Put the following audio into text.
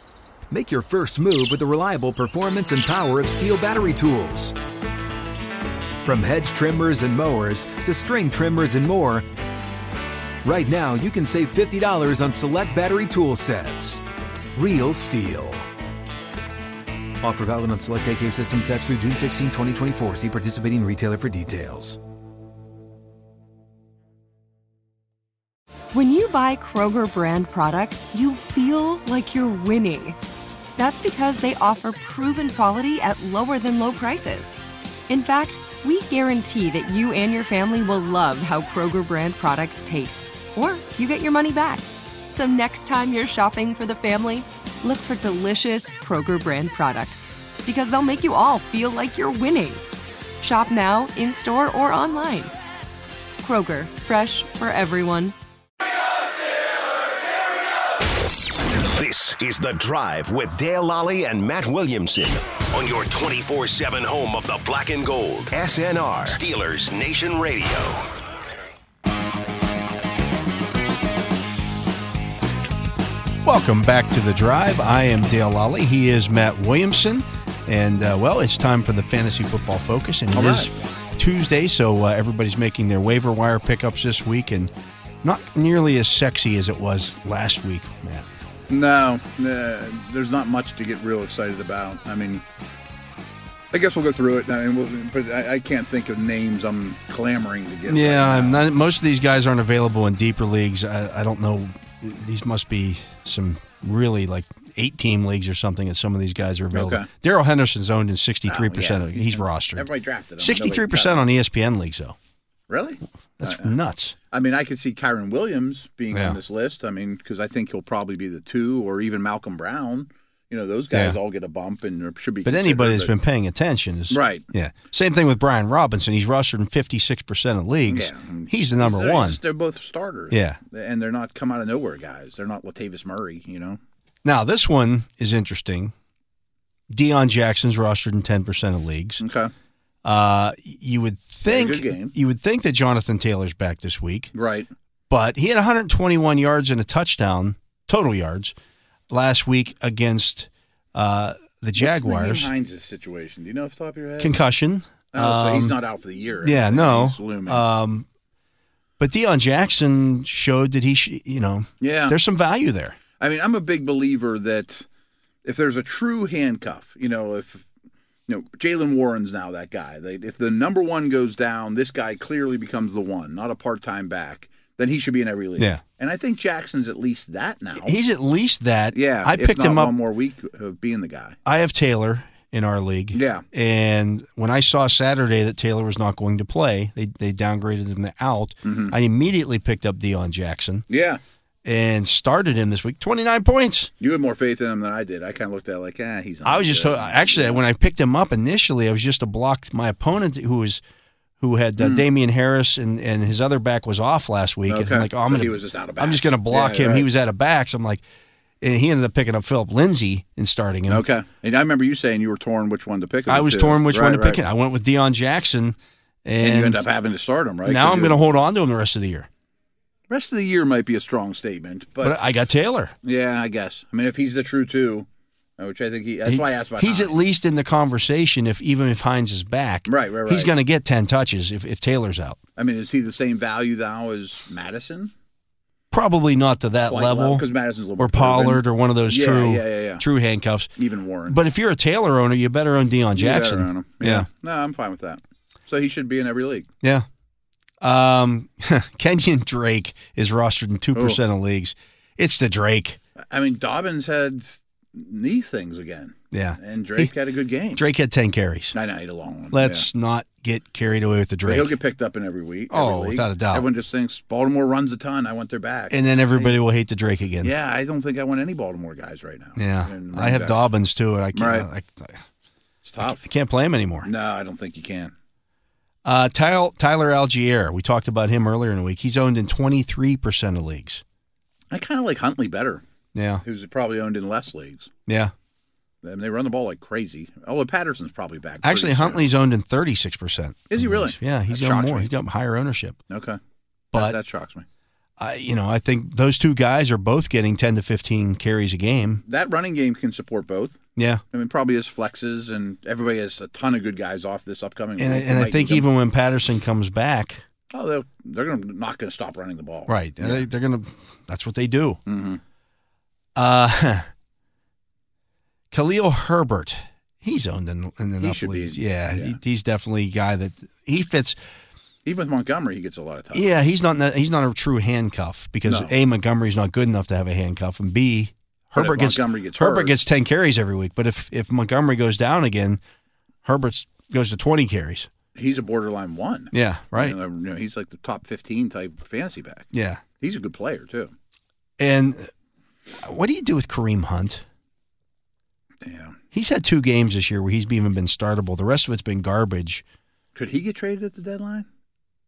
Make your first move with the reliable performance and power of steel battery tools. From hedge trimmers and mowers to string trimmers and more, right now you can save $50 on select battery tool sets. Real steel. Offer valid on select AK system sets through June 16, 2024. See participating retailer for details. When you buy Kroger brand products, you feel like you're winning. That's because they offer proven quality at lower than low prices. In fact, we guarantee that you and your family will love how Kroger brand products taste, or you get your money back. So next time you're shopping for the family, look for delicious Kroger brand products because they'll make you all feel like you're winning. Shop now, in store, or online. Kroger, fresh for everyone. This is The Drive with Dale Lally and Matt Williamson on your 24 7 home of the black and gold. SNR, Steelers Nation Radio. Welcome back to The Drive. I am Dale Lally. He is Matt Williamson. And, uh, well, it's time for the Fantasy Football Focus. And it is Tuesday, so uh, everybody's making their waiver wire pickups this week. And not nearly as sexy as it was last week, Matt. No, uh, there's not much to get real excited about. I mean, I guess we'll go through it. I mean, we'll, but I, I can't think of names I'm clamoring to get. Yeah, right I'm now. not, most of these guys aren't available in deeper leagues. I, I don't know. These must be some really like eight team leagues or something that some of these guys are available. Okay. Daryl Henderson's owned in 63% Oh, of yeah. He's rostered. Everybody drafted him. 63% on E ESPN leagues, though. Really? That's Uh, nuts. I mean, I could see Kyron Williams being Yeah. on this list. I mean, because I think he'll probably be the two, or even Malcolm Brown. You know, those guys Yeah. all get a bump and there should be. But considered, anybody that's but- been paying attention is. Right. Yeah. Same thing with Brian Robinson. He's rostered in 56% of leagues. Yeah. He's the number they're, one. They're both starters. Yeah. and they're not come out of nowhere guys. They're not Latavius Murray. You know. Now, this one is interesting. Deion Jackson's rostered in 10% of leagues. Okay. Uh, you would think Mm. good game. you would think that Jonathan Taylor's back this week, Right. but he had 121 yards and a touchdown total yards last week against uh, the What's Jaguars. Naheem Hines' situation? Do you know off the top of your head? Concussion. oh, so he's Um, not out for the year. Yeah, He's no. looming. Um, but Deion Jackson showed that he, sh- you know, yeah. there's some value there. I mean, I'm a big believer that if there's a true handcuff, you know, if you know Jalen Warren's now that guy. They, if the number one goes down, this guy clearly becomes the one, not a part-time back. Then he should be in every league. Yeah. And I think Jackson's at least that now. He's at least that. yeah. I if picked not him up. one more week of being the guy. I have Taylor in our league. Yeah. And when I saw Saturday that Taylor was not going to play, they, they downgraded him to out. Mm-hmm. I immediately picked up Deion Jackson Yeah. and started him this week. 29 points. You had more faith in him than I did. I kind of looked at it like, ah, he's. Not I was just so good. actually when I picked him up initially, I was just to block my opponent who was who had Hmm. uh, Damian Harris and, and his other back was off last week. And Okay. I'm like, oh, I'm So gonna, he was just out of I'm just backs. going to block Yeah, him. He right. was out of backs. I'm like, and he ended up picking up Philip Lindsay and starting him. Okay. And I remember you saying you were torn which one to pick. of I the was two. torn which Right, one to right. pick. It. I went with Deion Jackson, and, And, you end up having to start him, right? now 'Cause I'm you- going to hold on to him the rest of the year. Rest of the year might be a strong statement, but, But, I got Taylor. Yeah, I guess. I mean, if he's the true two, uh, which I think he. That's He- why I asked about. He's at Hines. least in the conversation. If even if Hines is back, Right, right, He's right. going to get ten touches if, if Taylor's out. I mean, is he the same value now as Madison? Probably not to that level, because Madison's a little or more proven. Pollard, or one of those Yeah, true yeah, yeah, yeah. true handcuffs. even Warren. But if you're a Taylor owner, you better own Deion You better Jackson. own him. Yeah. No, I'm fine with that. So he should be in every league. yeah, yeah. Um, Kenyon Drake is rostered in two Oh. percent of leagues. It's the Drake. I mean, Dobbins had knee things again, Yeah, and Drake had a good game. Drake had ten carries. I know he had a long one. Let's not get carried away with the Yeah. But Drake. He'll get picked up in every week. every Oh, league. without a doubt. Everyone just thinks Baltimore runs a ton. I want their back. and then everybody will hate the Drake again. yeah, I don't think I want any Baltimore guys right now. Yeah. And I have running back, Dobbins too, and I can't, Right. I, It's tough. I can't play him anymore. No, I don't think you can. Uh, Tyler, Tyler Algier, we talked about him earlier in the week. He's owned in 23% of leagues. I kind of like Huntley better, Yeah. who's probably owned in less leagues. Yeah. I mean, they run the ball like crazy. Although Patterson's probably back. pretty Actually, soon. Huntley's owned in 36%. Is he of really? leagues. Yeah. He's That owned shocks more. me. He's got higher ownership. Okay, that, But that shocks me. I, you know, I think those two guys are both getting 10 to 15 carries a game. That running game can support both. Yeah. I mean, probably has flexes, and everybody has a ton of good guys off this upcoming. And, I- week. and I Vikings think have- even when Patterson comes back, oh, they're, they're gonna, not going to stop running the ball. right, Yeah. they, they're going to, that's what they do. hmm Uh, Khalil Herbert, he's owned in, in enough should be- leagues. yeah, yeah. He, he's definitely a guy that he fits. Even with Montgomery, he gets a lot of time. Yeah, he's not he's not a true handcuff because No. a Montgomery's not good enough to have a handcuff, and b But if Herbert gets Montgomery gets Herbert hurt- gets ten carries every week. But if if Montgomery goes down again, Herbert goes to twenty carries. He's a borderline one. Yeah, right. You know, you know, he's like the top 15 type fantasy back. Yeah, He's a good player, too. and what do you do with Kareem Hunt? Yeah. He's had two games this year where he's even been startable. The rest of it's been garbage. Could he get traded at the deadline?